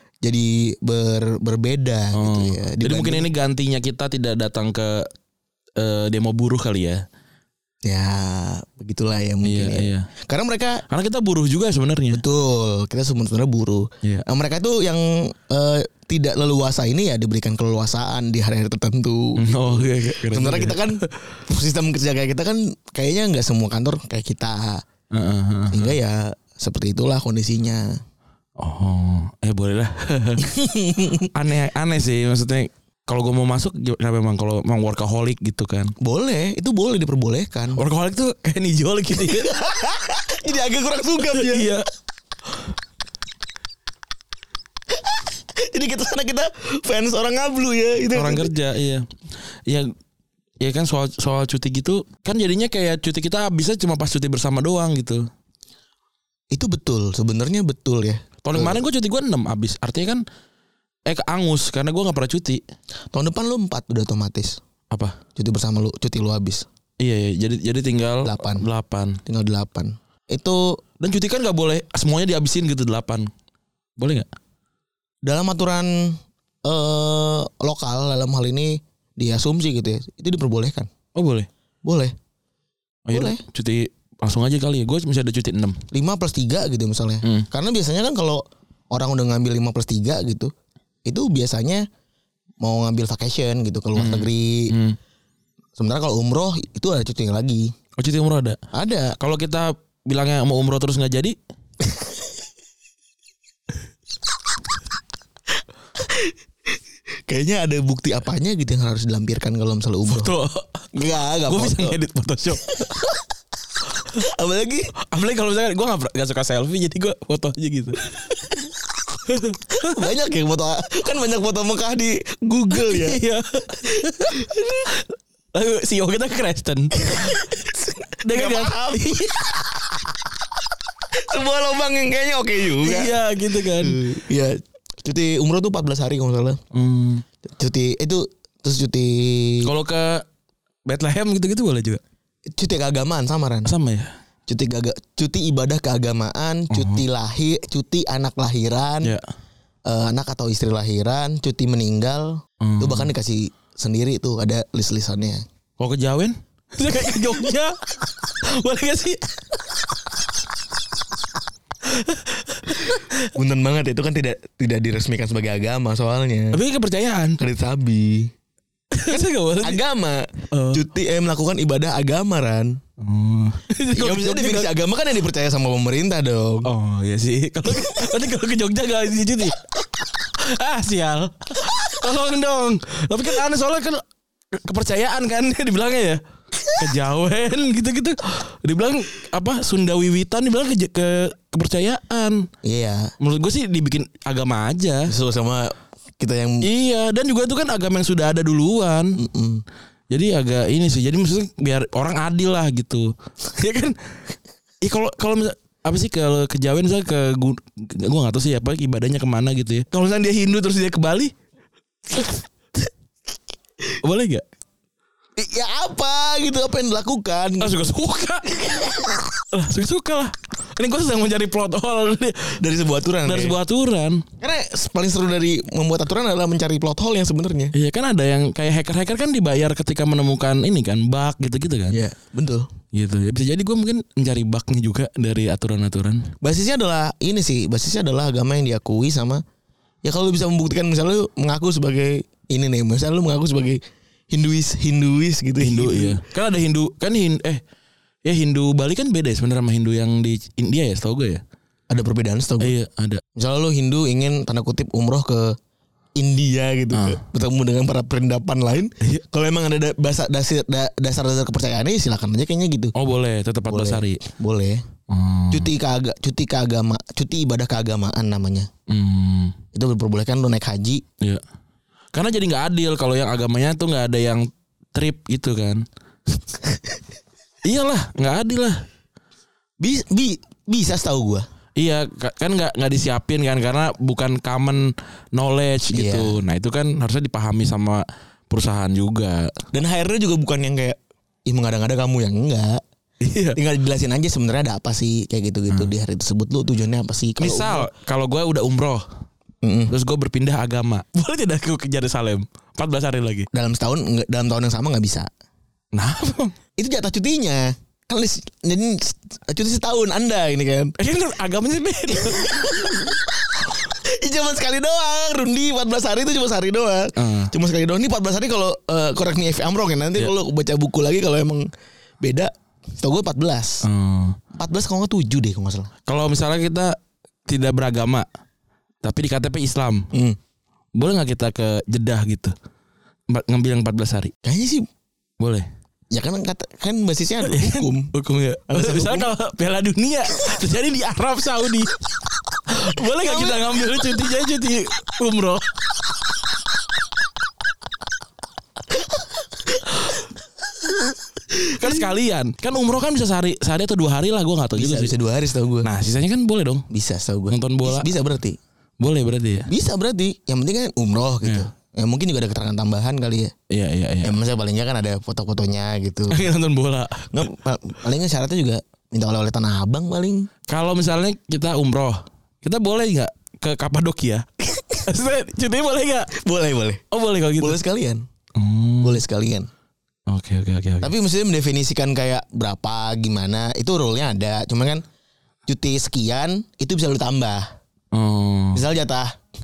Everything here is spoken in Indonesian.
jadi ber, berbeda gitu Oh. ya jadi Dibanding- mungkin ini gantinya kita tidak datang ke eh, demo buruh kali ya ya begitulah ya mungkin Iya, ya. iya. karena mereka karena kita buruh juga sebenarnya betul kita sebenarnya buruh Iya. Nah, mereka tuh yang eh, tidak leluasa ini ya diberikan keleluasaan di hari-hari tertentu oh iya, iya. Keren sementara juga. kita kan sistem kerja kayak kita kan kayaknya nggak semua kantor kayak kita Heeh, heeh. sehingga ya seperti itulah kondisinya Oh, eh boleh lah. aneh aneh sih maksudnya kalau gue mau masuk kenapa emang kalau emang workaholic gitu kan. boleh itu boleh diperbolehkan Workaholic tuh kayak nijol gitu ya. jadi agak kurang sungkan ya Iya. Jadi kita sana kita fans orang ngablu ya itu. Orang kerja, iya. Ya ya kan soal soal cuti gitu kan jadinya kayak cuti kita habisnya cuma pas cuti bersama doang gitu. Itu betul, sebenarnya betul ya. Tahun kemarin gue cuti gue 6 habis. Artinya kan eh ke angus karena gue nggak pernah cuti. Tahun depan lu 4 udah otomatis. Apa? Cuti bersama lu, cuti lu habis. Iya, iya. jadi jadi tinggal Delapan. 8. Tinggal 8. Itu Dan cuti kan nggak boleh semuanya dihabisin gitu 8. Boleh nggak? dalam aturan eh lokal dalam hal ini diasumsi gitu ya. Itu diperbolehkan. Oh, boleh. Boleh. Ayo Boleh. cuti langsung aja kali ya. Gue masih ada cuti 6. 5 plus 3 gitu misalnya. Hmm. Karena biasanya kan kalau orang udah ngambil 5 plus 3 gitu, itu biasanya mau ngambil vacation gitu ke luar negeri. Hmm. Sementara kalau umroh itu ada cuti lagi. Oh cuti umroh ada. Ada. Kalau kita bilangnya mau umroh terus nggak jadi, Kayaknya ada bukti apanya gitu yang harus dilampirkan kalau misalnya umroh. tuh Enggak, enggak gue foto. bisa ngedit Photoshop. Apalagi Apalagi kalau misalnya gue nggak suka selfie, jadi gue foto aja gitu. banyak yang foto kan banyak foto Mekah di Google ya. Iya. Lalu CEO kita Kristen. Dia kan nggak- Sebuah lubang yang kayaknya oke juga. Iya gitu kan. Iya. Cuti umroh tuh 14 hari kalau nggak salah. Hmm. Cuti itu terus cuti Kalau ke Bethlehem gitu-gitu boleh juga. cuti keagamaan sama Ran. Sama ya. Cuti keaga- cuti ibadah keagamaan, cuti lahir, cuti anak lahiran. Ya. eh, anak atau istri lahiran, cuti meninggal, Hmm. itu bahkan dikasih sendiri tuh ada list-listannya. Kalau ke Jawen, saya kayak ke Jogja. boleh gak sih? Punten banget itu kan tidak tidak diresmikan sebagai agama soalnya. Tapi kepercayaan. Kredit sabi. Saya gak boleh. Agama. Eh. Cuti eh melakukan ibadah agama Ran. Hmm. Ya, bisa definisi agama kan yang dipercaya sama pemerintah dong. Oh iya sih. Kalau nanti kalau ke Jogja gak izin cuti. ya? Ah sial. Tolong dong. Tapi kan aneh soalnya kan kepercayaan kan dibilangnya ya. Kejawen gitu-gitu. Dibilang apa Sunda Wiwitan dibilang ke, ke kepercayaan. Iya. Menurut gue sih dibikin agama aja. Sesuai sama kita yang Iya, dan juga itu kan agama yang sudah ada duluan. Mm. Jadi agak ini sih. Jadi maksudnya biar orang adil lah gitu. ya kan? Ih kalau kalau misal- apa sih kalau kejawen saya ke gu- gua nggak tahu sih apa ibadahnya kemana gitu ya. Kalau misalnya dia Hindu terus dia ke Bali, boleh gak? ya apa gitu apa yang dilakukan. Langsung suka. Langsung suka lah. Ini gue sedang mencari plot hole nih. Dari sebuah aturan. dari ya. sebuah aturan. Karena paling seru dari membuat aturan adalah mencari plot hole yang sebenarnya. Iya kan ada yang kayak hacker-hacker kan dibayar ketika menemukan ini kan bug gitu-gitu kan. Iya, betul. Gitu. Ya, bisa jadi gue mungkin mencari bugnya juga dari aturan-aturan. basisnya adalah ini sih basisnya adalah agama yang diakui sama ya kalau lu bisa membuktikan misalnya lu mengaku sebagai ini nih misalnya lu mengaku sebagai Hinduis Hinduis gitu Hindu iya. Kan ada Hindu kan Hin- eh ya Hindu Bali kan beda ya sebenarnya sama Hindu yang di India ya setahu gue ya. ada perbedaan setahu gue Eh, iya ada. misalnya lu Hindu ingin tanda kutip umroh ke India gitu Ah. bertemu dengan para perindapan lain Iya. kalau emang ada da- basa- dasir- da- dasar-dasar kepercayaannya silakan aja kayaknya gitu Oh boleh tetap 14 Boleh. hari. boleh Hmm. cuti keaga cuti keagama cuti ibadah keagamaan namanya Hmm. itu diperbolehkan lu naik haji Iya. Karena jadi nggak adil kalau yang agamanya tuh nggak ada yang trip gitu kan. Iyalah, nggak adil lah. bi, bi- bisa setahu gua Iya, ka- kan nggak nggak disiapin kan karena bukan common knowledge gitu. Nah itu kan harusnya dipahami sama perusahaan juga. Dan HR-nya juga bukan yang kayak ih mengada-ngada kamu yang enggak. Iya. Tinggal dijelasin aja sebenarnya ada apa sih kayak gitu-gitu di hari tersebut lu tujuannya apa sih? Kalau Hmm. Misal kalau gue udah umroh, Mm-mm. terus gue berpindah agama, boleh tidak aku ke Yerusalem 14 hari lagi? dalam setahun enggak- dalam tahun yang sama nggak bisa. Nah, Itu jatah cutinya. Kan lis- jadi s- cuti setahun Anda ini kan. eh, kan agamanya beda. Ih, cuma sekali doang Rundi 14 hari itu cuma sehari doang Heeh. Cuma sekali doang Ini 14 hari kalau eh, Correct me if I'm wrong Ah. ya Nanti Iya. kalau baca buku lagi Kalau emang beda Tau gue 14 Hmm. 14 kalau nggak 7 deh kalau nggak salah Kalau misalnya kita tidak beragama, tapi di KTP Islam, Hmm. boleh nggak kita ke Jeddah gitu? Empat- Ngambil yang 14 hari, Kayaknya sih boleh. Ya kan kata, kan basisnya ada hukum Hukum ya. Alasan Misalnya kalau Piala Dunia terjadi di Arab Saudi. Boleh nggak kita ngambil cutinya cuti umroh? kan sekalian kan umroh kan bisa sehari sehari atau dua hari lah gue nggak tahu Bisa juga bisa sih. 2 hari setau gue nah sisanya kan boleh dong Bisa setau gue Nonton bola. Bisa, bisa berarti boleh berarti ya Bisa berarti Yang penting kan umroh gitu Ya mungkin juga ada keterangan tambahan kali ya iya iya iya Ya maksudnya paling nggak kan ada foto-fotonya gitu Kayak nonton bola Nggak, pa- Paling nggak syaratnya juga Minta oleh-oleh tanah abang paling kalau misalnya kita umroh kita boleh nggak ke Kapadokia Maksudnya, cuti boleh nggak Boleh boleh oh boleh kalau gitu Boleh sekalian Hmm. boleh sekalian. Oke oke oke. oke. Tapi maksudnya mendefinisikan kayak berapa, gimana, itu rule-nya ada. Cuman kan cuti sekian itu bisa lu tambah. Oh. Misal jatah